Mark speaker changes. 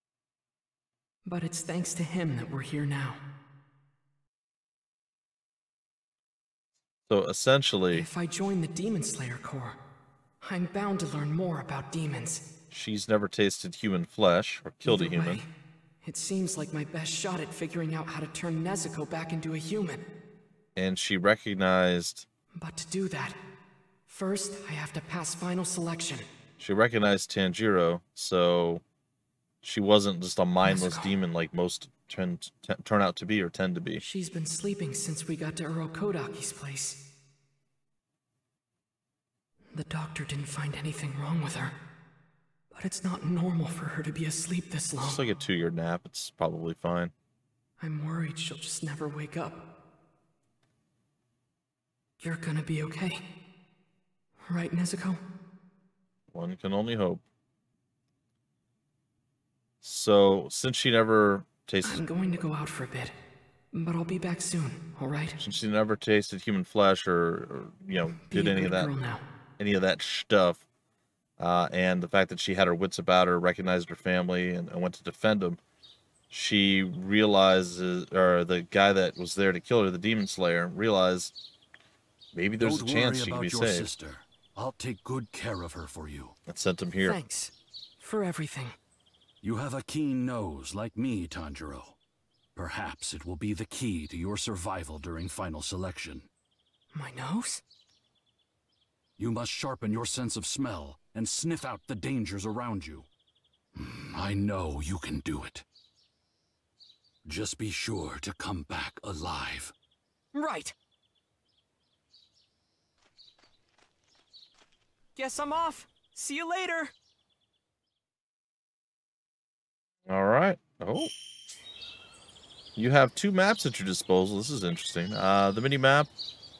Speaker 1: But it's thanks to him that we're here now.
Speaker 2: So essentially,
Speaker 1: If I join the Demon Slayer Corps, I'm bound to learn more about demons.
Speaker 2: she's never tasted human flesh or killed a human.
Speaker 1: way, it seems like my best shot at figuring out how to turn Nezuko back into a human.
Speaker 2: And she recognized
Speaker 1: But to do that, first I have to pass final selection.
Speaker 2: she recognized Tanjiro, so she wasn't just a mindless demon like most tend, t- turn out to be or tend to be.
Speaker 1: She's been sleeping since we got to Urokodaki's place. The doctor didn't find anything wrong with her. But it's not normal for her to be asleep this long.
Speaker 2: Just like a two-year nap, it's probably fine.
Speaker 1: I'm worried she'll just never wake up. You're gonna be okay. Right, Nezuko?
Speaker 2: One can only hope. So, since she never tasted
Speaker 1: I'm going to go out for a bit. But I'll be back soon, alright?
Speaker 2: since she never tasted human flesh or, or you know
Speaker 1: Be
Speaker 2: did any of that
Speaker 1: now.
Speaker 2: any of that stuff uh, and the fact that she had her wits about her recognized her family and, and went to defend them she realizes or the guy that was there to kill her the demon slayer realized maybe there's
Speaker 3: Don't
Speaker 2: a chance she can be saved
Speaker 3: sister. I'll take good care of her for you.
Speaker 2: and sent him here
Speaker 1: Thanks. For everything.
Speaker 3: You have a keen nose like me, Tanjiro. Perhaps it will be the key to your survival during final selection.
Speaker 1: My nose?
Speaker 3: You must sharpen your sense of smell and sniff out the dangers around you. Hmm, I know you can do it. Just be sure to come back alive.
Speaker 1: Right. Guess I'm off. See you later.
Speaker 2: All right oh you have two maps at your disposal this is interesting uh the mini map